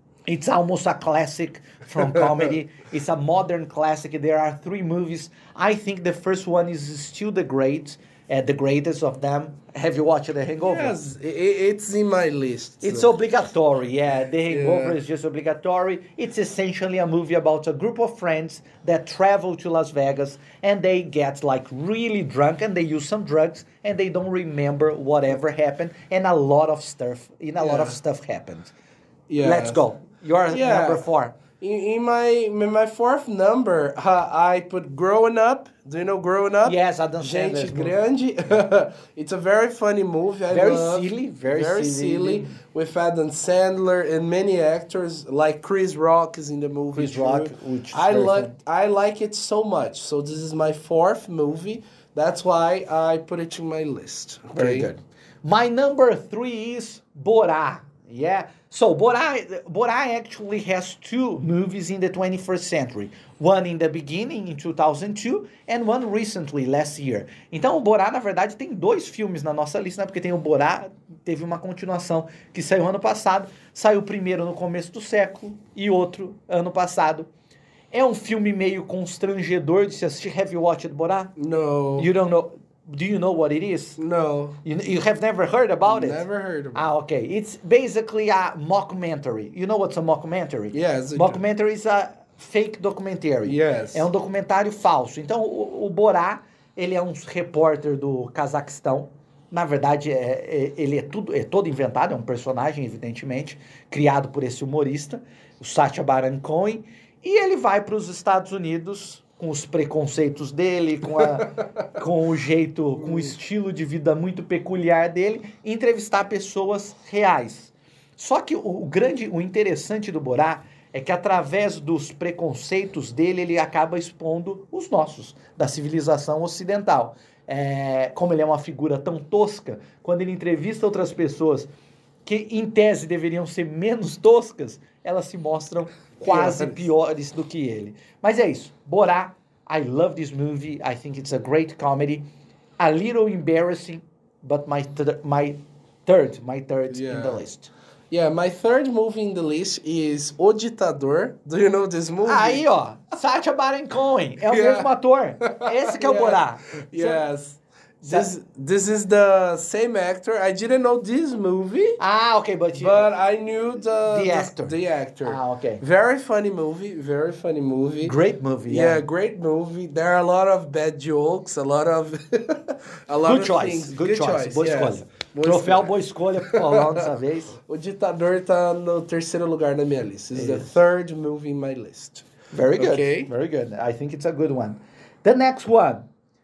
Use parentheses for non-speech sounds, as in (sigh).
It's almost a classic (laughs) from comedy. it's a modern classic. There are three movies. I think the first one is still the great, uh, the greatest of them. Have you watched The Hangover? Yes, i- i- it's in my list. It's so- obligatory, yeah. The Hangover Yeah. is just obligatory. It's essentially a movie about a group of friends that travel to Las Vegas and they get like really drunk and they use some drugs and they don't remember whatever happened and a lot of stuff. In a lot of Yeah. stuff happened. Yes. Let's go. You're Yeah. number four. In, in my in my fourth number, uh, I put "Growing Up." Do you know "Growing Up"? Yes, Adam Gente Sandler's movie. Grande. (laughs) it's a very funny movie. I Very love. silly, very silly. silly. With Adam Sandler and many actors like Chris Rock is in the movie. Chris too. Rock, which is I very like funny. I like it so much. So this is my fourth movie. That's why I put it in my list. Very okay? good. My number three is Borá. Yeah. So Bora Bora actually has two movies in the 21st century. One in the beginning in 2002 and one recently last year. Então o Borá na verdade tem dois filmes na nossa lista, né? Porque tem o Borá, teve uma continuação que saiu ano passado, saiu primeiro no começo do século e outro ano passado. É um filme meio constrangedor de se assistir. Have you watched Borá? No. You don't know Do you know what it is? no. You, you have never heard about it? Never heard of Ah, okay. It's basically a mockumentary. You know what's a mockumentary? Yes, I do. Mockumentary is a fake documentary. Yes. É um documentário falso. Então, o, o Borá, ele é um repórter do Cazaquistão. Na verdade, é, é- ele é tudo é todo inventado, é um personagem, evidentemente, criado por esse humorista, o Sacha Baron Cohen. E ele vai para os Estados Unidos com os preconceitos dele, com, a, com o jeito, com o estilo de vida muito peculiar dele, e entrevistar pessoas reais. Só que o, o grande, o interessante do Borá é que através dos preconceitos dele ele acaba expondo os nossos da civilização ocidental. É, como ele é uma figura tão tosca, quando ele entrevista outras pessoas que em tese deveriam ser menos toscas, elas se mostram quase piores do que ele. Mas é isso. Borá, I love this movie. I think it's a great comedy. A little embarrassing, but my th- my third, my third in the Yeah. list. Yeah, my third movie in the list is O Ditador. Do you know this movie? Aí, ó, Sacha Baron Cohen é o (laughs) Yeah. mesmo ator. Esse que é o (laughs) Yeah. Borá. Yes. This this is the same actor. I didn't know this movie, Ah, ok, but, you- but I knew the The actor. The actor. Ah, ok. Very funny movie. Very funny movie. great movie. Yeah, great movie. There are a lot of bad jokes, a lot of (laughs) a lot Good of choice, things. good, choice, boa yes. escolha. Boa Troféu escolha. boa escolha pro (laughs) Paulão dessa vez. O Ditador tá no terceiro lugar na minha lista. It's the third movie in my list. Very good. Okay. Very good. I think it's a good one. The next one.